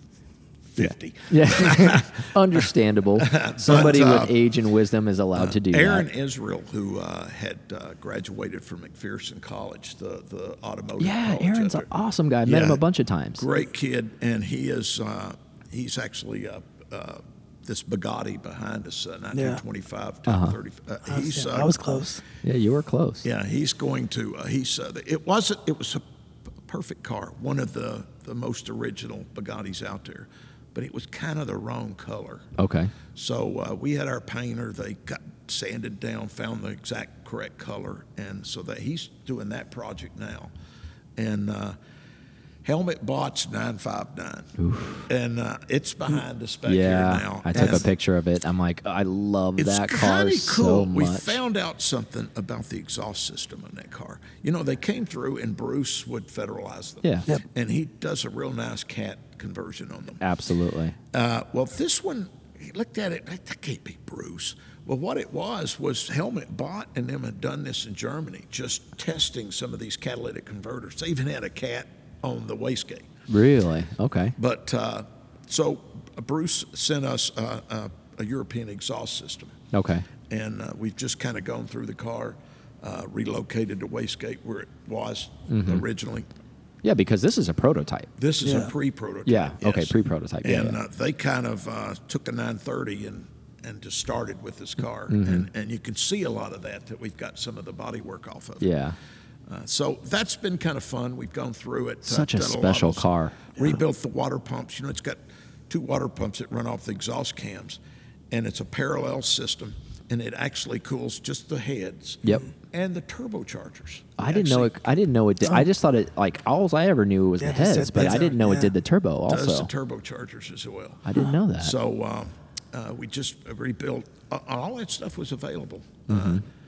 fifty. yeah understandable somebody uh, with age and wisdom is allowed to do Aaron that Israel, who uh, had uh, graduated from McPherson College, the the automotive. yeah college aaron's up an there. awesome guy i met him Yeah. a bunch of times Great kid, and he is uh, he's actually uh, uh, this Bugatti behind us, uh, 1925 to 30. Uh, I was, he's yeah, uh, I was close. Yeah, you were close. yeah, he's going to uh, he's uh, it wasn't it was a p- perfect car, one of the the most original Bugattis out there, but it was kind of the wrong color. Okay. So uh, we had our painter. They got sanded down, found the exact correct color, and so that he's doing that project now. And uh, helmet bots nine five nine, and uh, it's behind us back yeah. here now. I took a And picture of it. I'm like, I love It's that car kinda so much. We found out something about the exhaust system in that car. You know, they came through, and Bruce would federalize them. Yeah. Yep. and he does a real nice cat conversion on them. Absolutely. Uh, well, this one, he looked at it, that can't be Bruce. Well, what it was was Helmut Bott and them had done this in Germany, just testing some of these catalytic converters. They even had a cat on the wastegate. Really? Okay. But uh, so uh, Bruce sent us uh, uh, a European exhaust system, Okay. and uh, we've just kind of gone through the car, uh, relocated the wastegate where it was originally. Yeah, because this is a prototype. This is Yeah. a pre-prototype. Yeah, okay, pre-prototype, yeah, And yeah. Uh, they kind of uh, took a 930 and and just started with this car, Mm-hmm. and and you can see a lot of that that we've got some of the body work off of. it. Yeah. Uh, so that's been kind of fun. We've gone through it. uh, Such a done lot special of- car. Rebuilt the water pumps. You know, it's got two water pumps that run off the exhaust cams, and it's a parallel system, and it actually cools just the heads. Yep. And the turbochargers. I didn't know Actually Oh. it. I didn't know it. Did, I just thought it like all I ever knew was the Yeah, it just heads, said but I turbo, didn't know it yeah. did the turbo Does also. the turbochargers as well. I didn't know that. So um, uh, we just rebuilt. Uh, Mm-hmm. all that stuff was available. Uh,